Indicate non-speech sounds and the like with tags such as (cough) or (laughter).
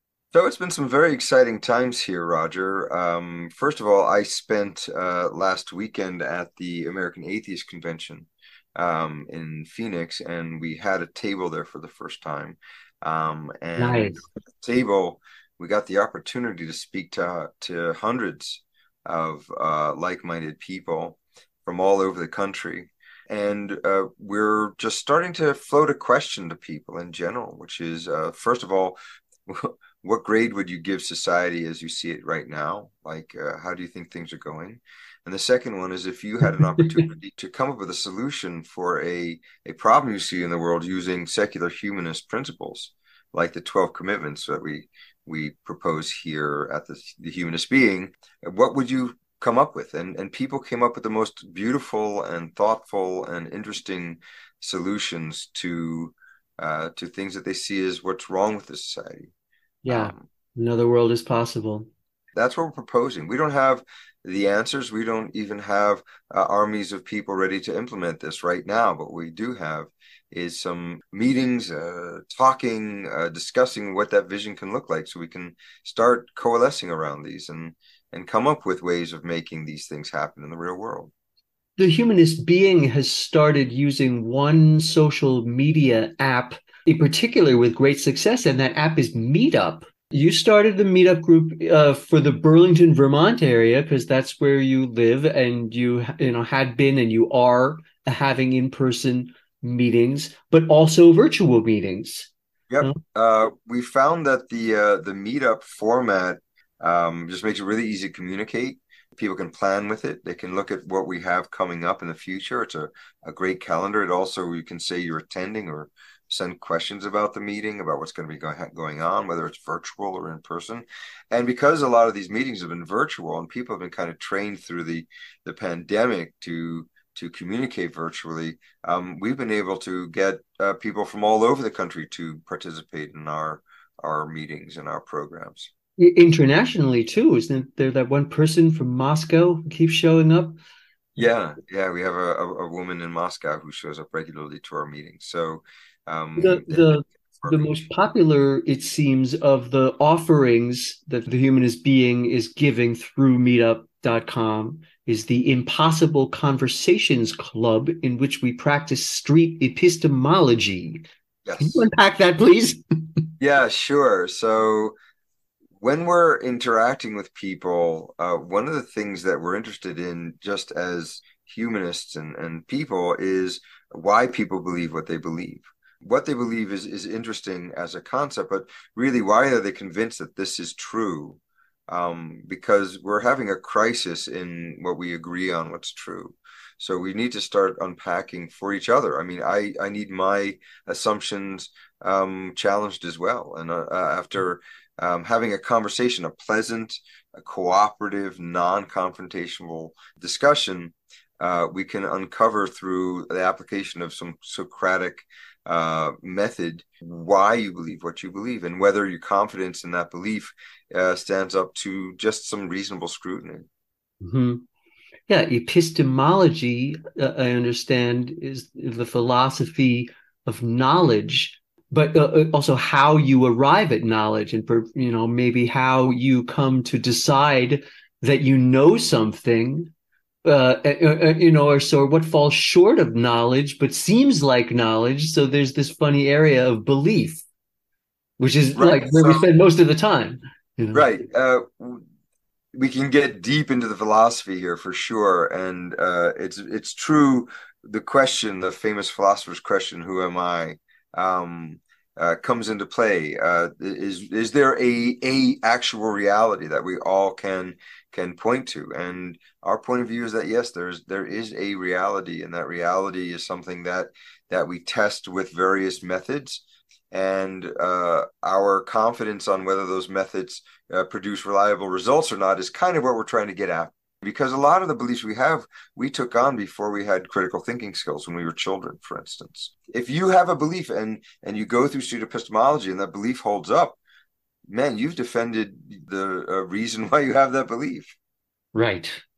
So it's been some very exciting times here, Roger. Um, first of all, I spent uh, last weekend at the American Atheist Convention um, in Phoenix, and we had a table there for the first time. Um, and nice. table, we got the opportunity to speak to to hundreds of uh, like-minded people from all over the country. And uh, we're just starting to float a question to people in general which is uh, first of all (laughs) what grade would you give society as you see it right now? Like uh, how do you think things are going? And the second one is if you had an (laughs) opportunity to come up with a solution for a, a problem you see in the world using secular humanist principles like the 12 commitments that we we propose here at the, the humanist being what would you come up with? And and people came up with the most beautiful and thoughtful and interesting solutions to uh, to things that they see as what's wrong with the society. Yeah. Um, another world is possible. That's what we're proposing. We don't have the answers. We don't even have uh, armies of people ready to implement this right now but we do have is some meetings, uh, talking, uh, discussing what that vision can look like, so we can start coalescing around these and and come up with ways of making these things happen in the real world. The humanist being has started using one social media app in particular with great success, and that app is Meetup. You started the meetup group uh, for the Burlington, Vermont area because that's where you live, and you you know had been and you are having in person meetings, but also virtual meetings. Yep. Uh, we found that the uh, the meetup format um, just makes it really easy to communicate. People can plan with it. They can look at what we have coming up in the future. It's a, a great calendar. It also you can say you're attending or send questions about the meeting, about what's going to be going, going on, whether it's virtual or in person. And because a lot of these meetings have been virtual and people have been kind of trained through the the pandemic to to communicate virtually, um, we've been able to get uh, people from all over the country to participate in our our meetings and our programs. Internationally too, isn't there that one person from Moscow who keeps showing up? Yeah, yeah, we have a, a, a woman in Moscow who shows up regularly to our meetings. So um, the the the most popular, it seems, of the offerings that the humanist being is giving through Meetup.com is the Impossible Conversations Club, in which we practice street epistemology. Yes. Can you unpack that, please? (laughs) yeah, sure. So, when we're interacting with people, uh, one of the things that we're interested in, just as humanists and, and people, is why people believe what they believe. What they believe is, is interesting as a concept, but really, why are they convinced that this is true? Um, because we're having a crisis in what we agree on what's true. So we need to start unpacking for each other. I mean, I I need my assumptions um, challenged as well. And uh, uh after um, having a conversation, a pleasant, a cooperative, non-confrontational discussion, uh, we can uncover through the application of some Socratic uh, method why you believe what you believe and whether your confidence in that belief uh, stands up to just some reasonable scrutiny. Mm-hmm. Yeah, epistemology, uh, I understand, is the philosophy of knowledge, but uh, uh, also how you arrive at knowledge, and you know maybe how you come to decide that you know something uh, uh, uh, you know, or so what falls short of knowledge but seems like knowledge. So there's this funny area of belief, which is right. like where so, we spend most of the time. You know? Right. Uh, we can get deep into the philosophy here for sure, and uh, it's it's true. The question, the famous philosopher's question, "Who am I?" Um, uh, comes into play. Uh, is is there a a actual reality that we all can can point to? And our point of view is that yes, there's there is a reality, and that reality is something that that we test with various methods. And uh, our confidence on whether those methods uh, produce reliable results or not is kind of what we're trying to get at because a lot of the beliefs we have we took on before we had critical thinking skills when we were children for instance if you have a belief and and you go through student epistemology and that belief holds up man you've defended the uh, reason why you have that belief right